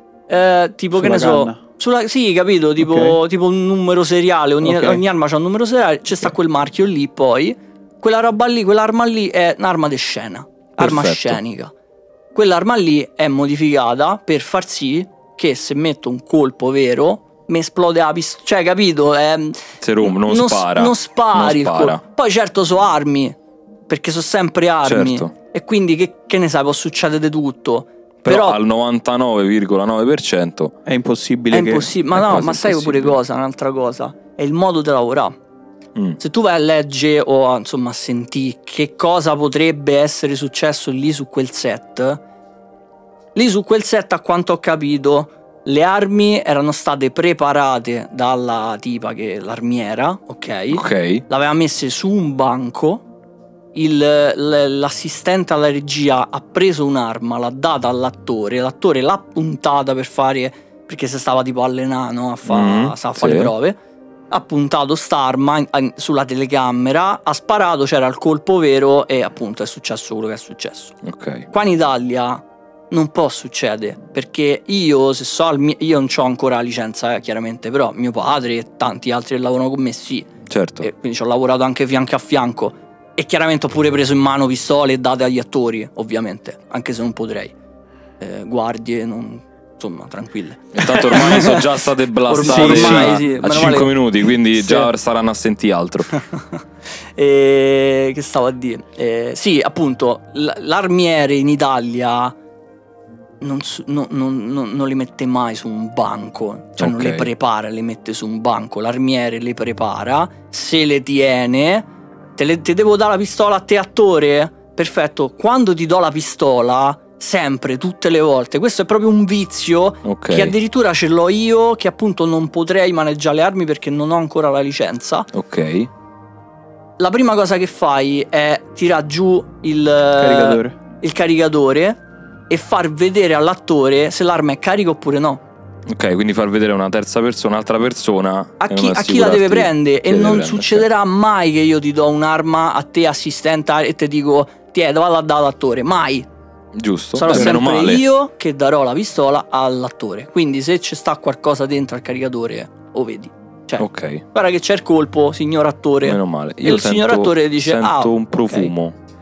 eh, tipo, che Sulla ne canna. so. Sulla, sì, capito, tipo, Ok. tipo un numero seriale, ogni, Ok. ogni arma c'ha un numero seriale, c'è sta quel marchio lì poi, quella roba lì, quell'arma lì è un'arma di scena, arma Perfetto. scenica. Quell'arma lì è modificata per far sì che se metto un colpo vero mi esplode la pistola, cioè capito? È, Se Rom non, non s- spara. non spari il Non spara. colpo. Poi certo so armi, perché sono sempre armi. Certo. E quindi che, che ne sai, può succedere di tutto. Però, Però, al 99,9% È impossibile è che... impossibile. è Ma no, quasi ma sai pure impossibile. cosa, un'altra cosa. È il modo di lavorare. mm, Se tu vai a leggere o a, insomma a sentire che cosa potrebbe essere successo lì su quel set, lì su quel set a quanto ho capito le armi erano state preparate dalla tipa che è l'armiera, ok? ok. l'aveva messa su un banco. il- l- l'assistente alla regia ha preso un'arma, l'ha data all'attore, l'attore l'ha puntata per fare perché si stava tipo allenando a fa, Mm, sa fare sì. le prove. Ha puntato st'arma in- in- sulla telecamera, ha sparato, c'era il colpo vero e appunto è successo quello che è successo. Ok. Qua in Italia non può succedere perché io se so al mio- io non ho ancora la licenza eh, chiaramente però mio padre e tanti altri che lavorano con me sì Certo. e quindi ci ho lavorato anche fianco a fianco e chiaramente ho pure preso in mano pistole date agli attori ovviamente anche se non potrei Eh, guardie non- insomma tranquille Intanto ormai sono già state blastate Ormai sì, a- sì, a meno 5 male. minuti, quindi Sì. già saranno assenti altro. Eh, che stavo a dire? Eh, sì, appunto, l- l'armiere in Italia non, su- no- non- non- non le mette mai su un banco, cioè non Ok. le prepara, le mette su un banco. L'armiere le prepara, se le tiene, te le- ti devo dare la pistola a te attore? Perfetto, quando ti do la pistola, sempre, tutte le volte, questo è proprio un vizio Ok. che addirittura ce l'ho io, che appunto non potrei maneggiare le armi perché non ho ancora la licenza Ok. la prima cosa che fai è tirare giù il caricatore. Caricatore. il caricatore e far vedere all'attore se l'arma è carica oppure no. Ok, quindi far vedere una terza persona, un'altra persona. A e chi, non a chi la deve assicurarti prendere chi e la deve non prendere, certo. succederà mai che io ti do un'arma a te assistente e ti dico ti è valla da all'attore, mai. ok. Giusto. Sarò Beh, meno sempre male. io che darò la pistola all'attore. Quindi se ci sta qualcosa dentro al caricatore, o vedi. Cioè, Ok, guarda che c'è il colpo, signor attore. meno male. E Io il sento, signor attore dice, sento "Ah, un ok." profumo. Eh,